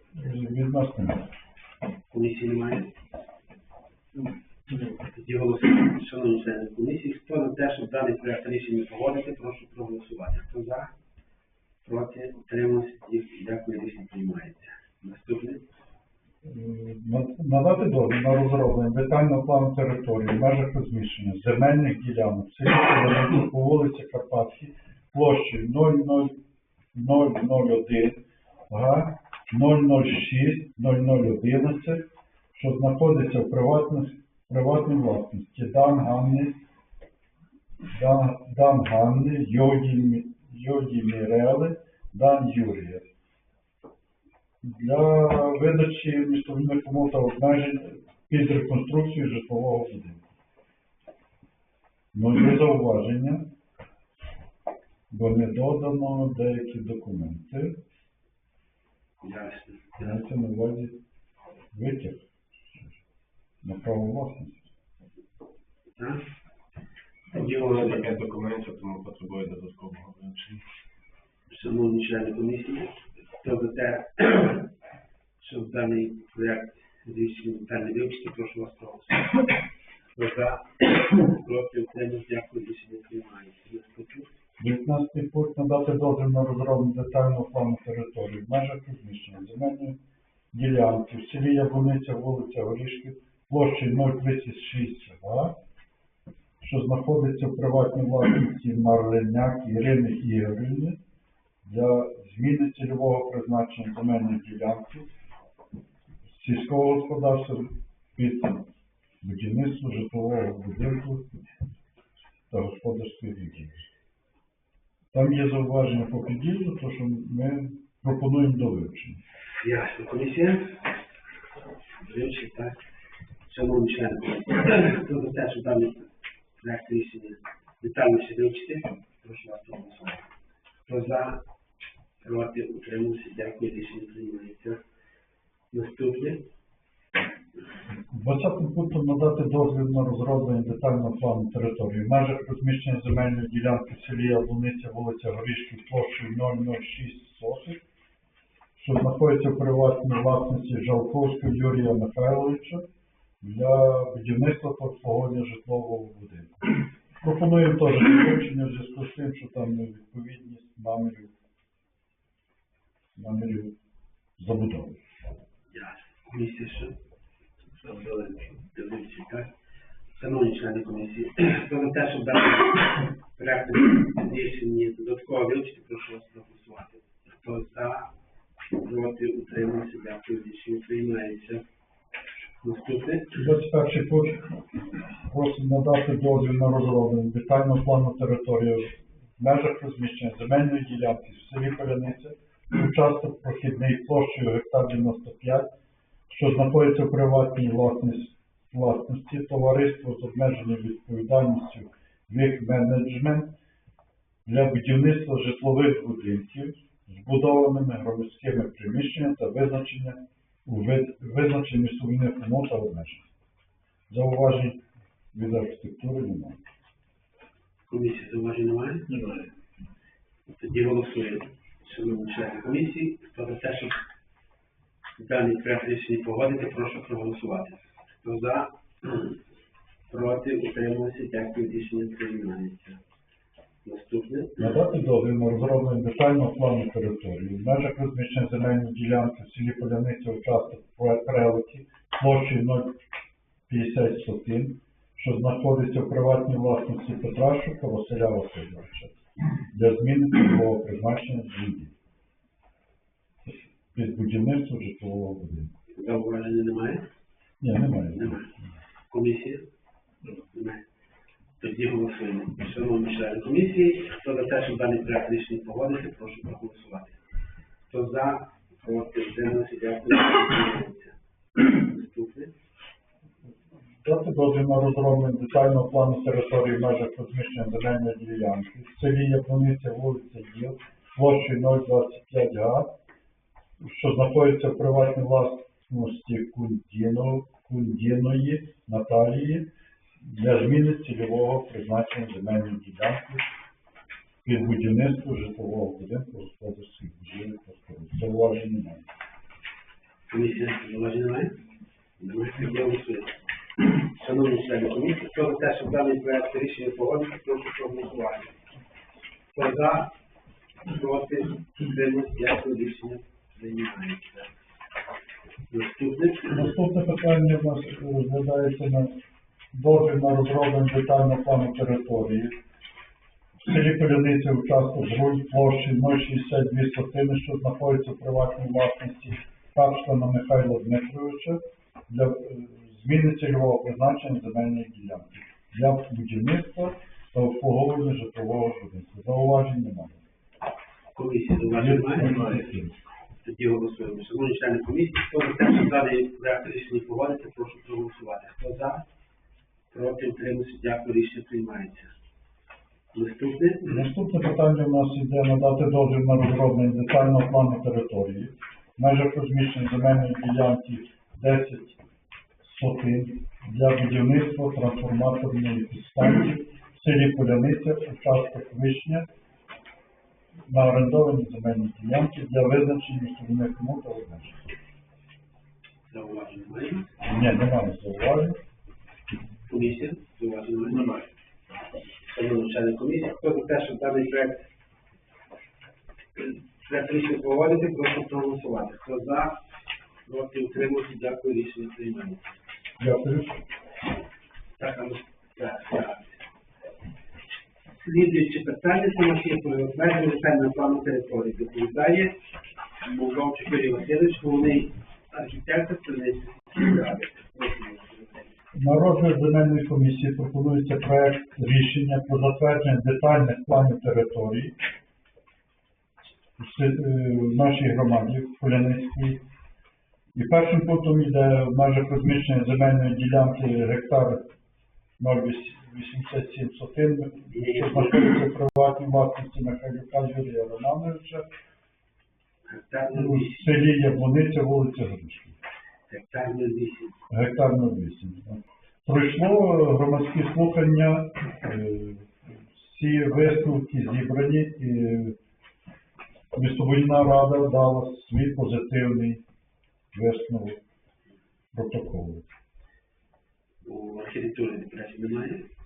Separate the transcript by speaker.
Speaker 1: Відносно немає.
Speaker 2: Комісії немає. Тоді голосуємо. Шановні члени комісії, хто за те, щоб даний проект рішення погодити, прошу проголосувати. Хто за, проти, утримався, дякую, рішення приймається. Наступне.
Speaker 1: На- Надати дозвіл на розроблення детального плану території в межах розміщення земельних ділянок селі по вулиці Карпатській площею 00001 га 006 0011, що знаходиться в приватній власності. Дан Ганни, Дан, Дан Ганни, Йоді, Йоді Мірели, Дан Юрія для видачі містобудівних умов та обмежень під реконструкцію житлового будинку. Ну, є зауваження, бо не додано деякі документи.
Speaker 2: Ясно.
Speaker 1: Мається на увазі витяг на право власності.
Speaker 2: Тоді
Speaker 3: Є таке документів, тому потребує додаткового вивчення.
Speaker 2: Шановні члени комісії, хто за те, щоб даний проект рішення детально вивчити, прошу вас проголосувати. Хто за, дякую, рішення приймається. Наступне.
Speaker 1: 19 пункт надати дозвіл на розроблення детального плану території в межах розміщення земельної ділянки в селі Яблуниця, вулиця Горішків, площею 036 га, що знаходиться в приватній власності Марленяк Ірини Ігорівни для зміни цільового призначення земельної ділянки сільського господарства під будівництво житлового будинку та господарської будівлі. Там є зауваження по під'їзду, то що ми пропонуємо до вивчення.
Speaker 2: Ясно, комісія. Вивчить, так. Шановні члени хто за те, щоб даний проект рішення детальніше вивчити, прошу вас проголосувати. Хто за, проти, утримався, дякую, рішення приймається. Наступне.
Speaker 1: 20 пунктом надати дозвіл на розроблення детального плану території в межах розміщення земельної ділянки в селі Яблуниця, вулиця Горішків, площею 006 сотих, що знаходиться в приватній власності Жалковського Юрія Михайловича для будівництва та обслуговування житлового будинку. Пропонуємо теж вивчення в зв'язку з тим, що там невідповідність намірів, намірів забудови.
Speaker 2: Що? Зробили дивлюся, так? Шановні члени комісії, хто за те, щоб дати проект рішення додатково вивчити, прошу вас проголосувати. Хто за, проти, утримався, дякую, рішення приймається. Наступне.
Speaker 1: 21 пункт просить надати дозвіл на розроблення детального плану території в межах розміщення земельної ділянки в селі Поляниця, участок прохідний площею гектар 95, що знаходиться в приватній власності, товариство з обмеженою відповідальністю Вік Менеджмент для будівництва житлових будинків з будованими громадськими приміщеннями та визначення у визначенні сумнівних умов та обмежень. Зауважень від архітектури немає.
Speaker 2: Комісія зауважень немає? Немає. Тоді голосуємо. Шановні члени комісії, хто за те, щоб даний проект рішення погодити, прошу проголосувати. Хто за, проти, утримався, дякую, рішення приймається. Наступне.
Speaker 1: Надати дозвіл розроблення детального плану території в межах розміщення земельної ділянки в селі Поляниця участок Прелиці площею 0,50 сотин, що знаходиться в приватній власності Петрашука Василя Васильовича для зміни цільового призначення землі під будівництво житлового будинку.
Speaker 2: Зауваження немає?
Speaker 1: Ні, немає.
Speaker 2: Немає. Комісія? Немає. Тоді голосуємо. Шановні члени комісії, хто за те, щоб даний проект рішення погодити, прошу проголосувати. Хто за, проти, утрималися, дякую. Наступне.
Speaker 1: Дати на розроблення детального плану території в межах розміщення земельної ділянки в селі Яблониця, вулиця Діл, площею 025 га, що знаходиться в приватній власності Кундіно, Кундіної Наталії для зміни цільового призначення земельної ділянки під будівництво житлового будинку господарських будівель та споруд. Зауважень немає.
Speaker 2: Комісія зауваження немає? Тоді голосуємо. Шановні члени комісії, хто за те, щоб даний проект рішення погодити, прошу проголосувати. Хто за, проти, утрималися, дякую, рішення приймається. Наступне.
Speaker 1: Наступне питання у нас розглядається на дозвіл на розроблення детального плану території. В селі Поляниця участок Жруль площі 062 сотини, що знаходиться в приватній власності Капштана Михайла Дмитровича для е, зміни цільового призначення земельної ділянки для будівництва та обслуговування житлового будинку. Зауважень немає.
Speaker 2: Комісія зауваження немає? Тоді голосуємо. Шановні члени комісії, хто за те, щоб даний проект рішення погодити, прошу проголосувати. Хто за, проти, утримався, дякую, рішення приймається. Наступне.
Speaker 1: Наступне питання у нас йде надати дозвіл на розроблення детального плану території. В межах розміщення земельної ділянки 10 сотин для будівництва трансформаторної підстанції в селі Поляниця, участок Вишня на орендованій земельній ділянці для визначення містобудівних умов та обмежень.
Speaker 2: Зауваження немає?
Speaker 1: Ні, немає зауважень.
Speaker 2: Комісія, зауваження немає? Шановні члени комісії, хто за те, щоб даний проект проект рішення погодити, прошу проголосувати. Хто за, проти, утримався, дякую, рішення приймається.
Speaker 1: Дякую.
Speaker 2: Так, а ну, так, так. Про затвердження детального плану території. Доповідає Молдовчик Юрій Васильович, головний архітектор Хмельницької.
Speaker 1: На розгляд земельної комісії пропонується проект рішення про затвердження детальних планів території в е, нашій громаді в Поляницькій. І першим пунктом йде межах розміщення земельної ділянки гектар 0,87 сотин, що знаходиться в приватній власності Михайлюка Юрія Романовича у селі Яблониця, вулиця Грушки.
Speaker 2: Гектар 08.
Speaker 1: гектар на 8. Пройшло е, громадські слухання, е, всі висновки зібрані, і містобудівна рада дала свій позитивний висновок протоколу.
Speaker 2: У архітектури депутатів немає.